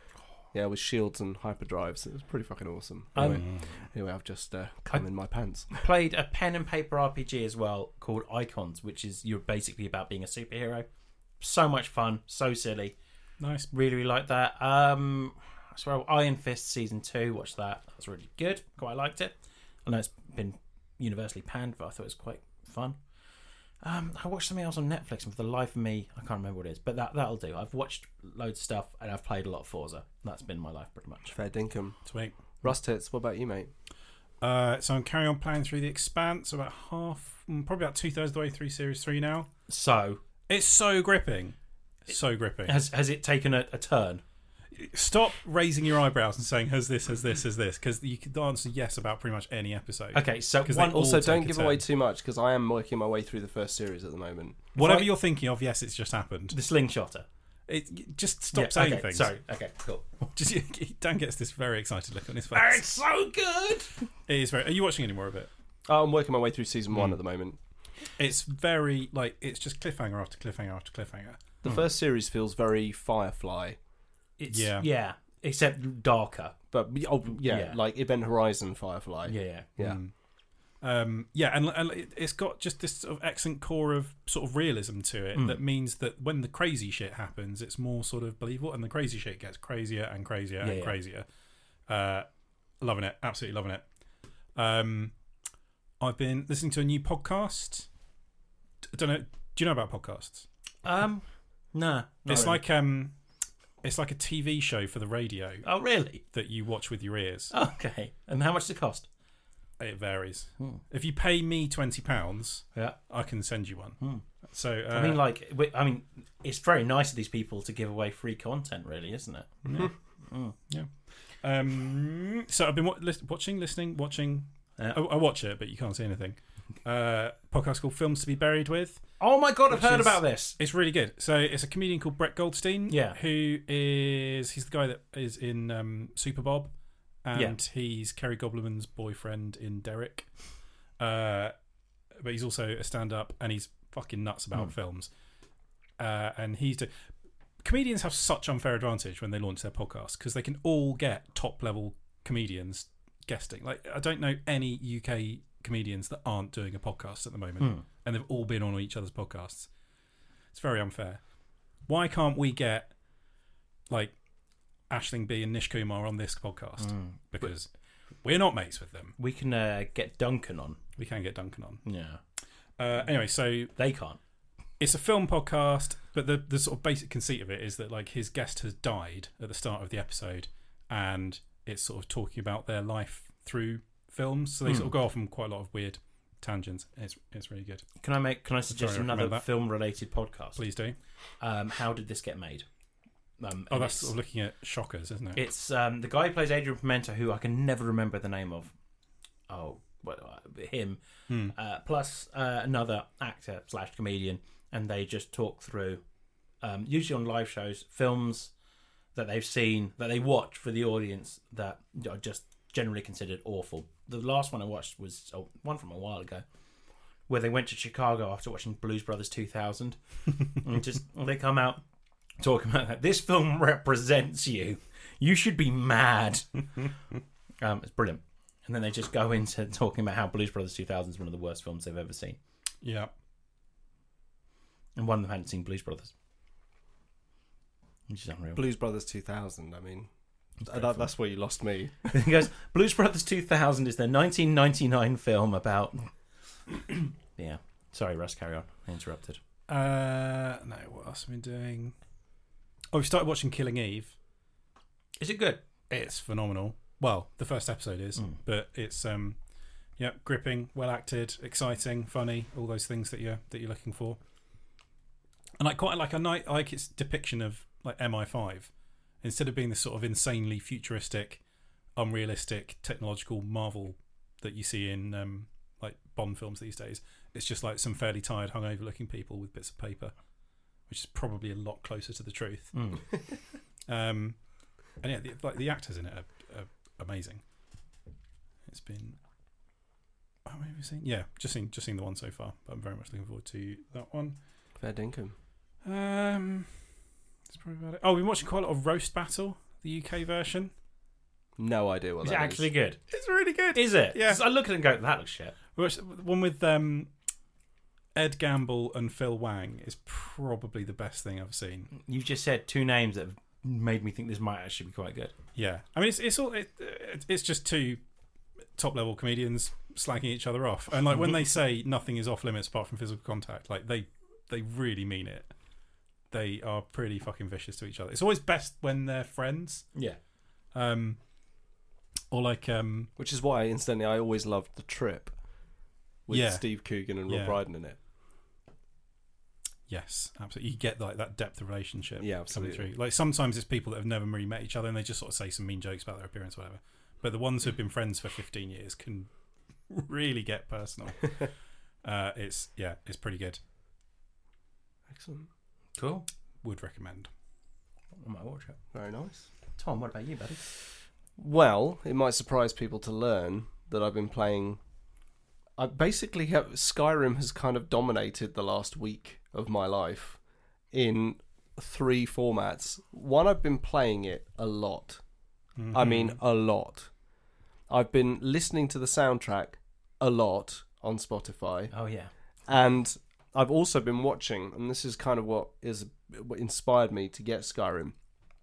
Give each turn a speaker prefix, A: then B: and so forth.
A: Yeah, with shields and hyperdrives. It was pretty fucking awesome.
B: Um,
A: Anyway, anyway I've just uh, come in my pants.
B: Played a pen and paper RPG as well called Icons, which is you're basically about being a superhero. So much fun, so silly.
C: Nice.
B: Really, really like that. Um, I swear, Iron Fist season two. Watched that. That was really good. Quite liked it. I know it's been universally panned, but I thought it was quite fun. Um, I watched something else on Netflix, and for the life of me, I can't remember what it is. But that that'll do. I've watched loads of stuff, and I've played a lot of Forza. That's been my life pretty much.
A: Fair dinkum.
C: Sweet.
A: Rust hits. What about you, mate?
C: Uh, so I'm carrying on playing through the Expanse. About half, mm, probably about two thirds of the way through Series Three now.
B: So
C: It's so gripping. So gripping.
B: has has it taken a, a turn?
C: Stop raising your eyebrows and saying, "Has this? Has this? Has this?" Because you could answer yes about pretty much any episode.
B: Okay, so
C: 'Cause
B: one,
C: they all
A: Also,
C: take
A: don't
C: a
A: give
C: turn.
A: away too much because I am working my way through the first series at the moment.
C: Whatever
B: Right.
C: you're thinking of, yes, it's just happened.
B: the slingshotter.
C: It just stop
B: Yeah,
C: saying
B: okay,
C: things.
B: Sorry. Okay. Cool.
C: Just, Dan gets this very excited look on his
B: it's
C: face.
B: so good.
C: It is very. Are you watching any more of it?
A: Oh, I'm working my way through season
B: Hmm.
A: one at the moment.
C: It's very like it's just cliffhanger after cliffhanger after cliffhanger.
B: Hmm.
A: The first series feels very Firefly.
B: It's,
C: Yeah.
B: Yeah. Except darker.
A: But oh, yeah,
B: Yeah.
A: like Event Horizon Firefly.
B: Yeah. Yeah.
A: Yeah.
C: um, yeah, and, and it- it's got just this sort of excellent core of sort of realism to
B: Hmm.
C: it that means that when the crazy shit happens, it's more sort of believable, and the crazy shit gets crazier and crazier
B: Yeah,
C: and
B: yeah.
C: crazier. Uh, loving it, absolutely loving it. Um, I've been listening to a new podcast. I don't know. Do you know about podcasts?
B: Um, no.
C: it's like um, It's like a TV show for the radio
B: Oh, really?
C: that you watch with your ears.
B: Okay. And how much does it cost?
C: It varies. If you pay me twenty pounds,
B: Hmm. Yeah. Hmm.
C: I can send you one. So uh,
B: I mean, like, we- I mean, it's very nice of these people to give away free content, really, isn't it?
C: Um, so I've been wa- lis- watching, listening, watching. Oh,
B: Yeah.
C: I, I watch it, but you can't see anything. Uh, podcast called "Films to Be Buried With."
B: Oh my god, I've
C: Which
B: heard
C: is-
B: about this.
C: It's really good. So it's a comedian called Brett Goldstein.
B: Yeah.
C: who is he's the guy that is in um, Super Bob, and he's Kerry Goblin's boyfriend in Derek. Uh, but he's also a stand-up, and he's fucking nuts about films. Uh, and he's do- comedians have such unfair advantage when they launch their podcast because they can all get top-level comedians guesting. Like I don't know any UK comedians that aren't doing a podcast at the moment, and they've all been on each other's podcasts. It's very unfair. Why can't we get like Ashling B and Nish Kumar on this podcast? Because we're not mates with them.
B: We can uh, get Duncan on.
C: We can get Duncan on.
B: Yeah.
C: Uh, anyway, so
B: They can't.
C: it's a film podcast, but the the sort of basic conceit of it is that like his guest has died at the start of the episode, and it's sort of talking about their life through films. So they sort of go off on quite a lot of weird tangents. It's it's really good.
B: Can I make? Can I suggest
C: Sorry, I remember
B: another
C: that.
B: film-related podcast?
C: Please do.
B: Um, how did this get made? Um,
C: Oh,
B: and
C: that's
B: it's,
C: sort of looking at shockers, isn't it?
B: it's um, the guy who plays Adrian Pimenta, who I can never remember the name of. Oh, well, uh, him. Uh, plus uh, another actor slash comedian, and they just talk through, um, usually on live shows, films that they've seen that they watch for the audience that are just generally considered awful. The last one I watched was oh, one from a while ago, where they went to Chicago after watching Blues Brothers 2000, and just they come out talking about that. This film represents you. You should be mad. um, it's brilliant. And then they just go into talking about how Blues Brothers 2000 is one of the worst films they've ever seen.
C: yeah.
B: And one of them hadn't seen Blues Brothers. Which is unreal.
A: Blues Brothers 2000. I mean, that, that's where you lost me.
B: he goes, Blues Brothers 2000 is their 1999 film about. yeah. Sorry, Russ, carry on. I interrupted.
C: Uh, no, what else have we been doing? Oh, we started watching Killing Eve.
B: Is it good?
C: It's phenomenal. Well, the first episode is, but it's um, yeah, gripping, well acted, exciting, funny, all those things that you're that you're looking for. And I quite like a night like its depiction of like MI5, instead of being this sort of insanely futuristic, unrealistic technological marvel that you see in um, like Bond films these days. It's just like some fairly tired, hungover looking people with bits of paper, which is probably a lot closer to the truth.
B: Hmm.
C: um, and yeah, the, like the actors in it are, are amazing. It's been. How many have we seen? Yeah, just seen just seen the one so far. But I'm very much looking forward to that one.
A: Fair dinkum.
C: Um, that's probably about it. Oh, we've been watching quite a lot of Roast Battle, the UK version.
A: No idea what
B: Is
A: that
B: it
A: is.
B: actually good?
C: It's really good.
B: Is it?
C: Yeah.
B: 'Cause I look at it and go, that looks shit.
C: We watched the one with um, Ed Gamble and Phil Wang is probably the best thing I've seen.
B: You've just said two names that have made me think this might actually be quite good.
C: Yeah, I mean it's it's all it, it, it's just two top level comedians slagging each other off, and like when they say nothing is off limits apart from physical contact, like they they really mean it. They are pretty fucking vicious to each other. It's always best when they're friends,
B: Yeah.
C: um, or like um,
A: Which is why, incidentally, I always loved The Trip with
C: Yeah.
A: Steve Coogan and
C: Yeah.
A: Rob Brydon in it.
C: Yes, absolutely. You get like that depth of relationship.
A: Yeah,
C: Coming
A: absolutely.
C: through. Like sometimes it's people that have never really met each other and they just sort of say some mean jokes about their appearance, or whatever. But the ones who've been friends for fifteen years can really get personal. uh, it's yeah, it's pretty good.
A: Excellent.
B: Cool.
C: Would recommend.
B: I might watch it.
A: Very nice.
B: Tom, what about you, buddy?
A: Well, it might surprise people to learn that I've been playing. I basically have Skyrim has kind of dominated the last week of my life in three formats. One, I've been playing it a lot. I mean, a lot. I've been listening to the soundtrack a lot on Spotify.
B: Oh, yeah.
A: and I've also been watching, and this is kind of what is what inspired me to get Skyrim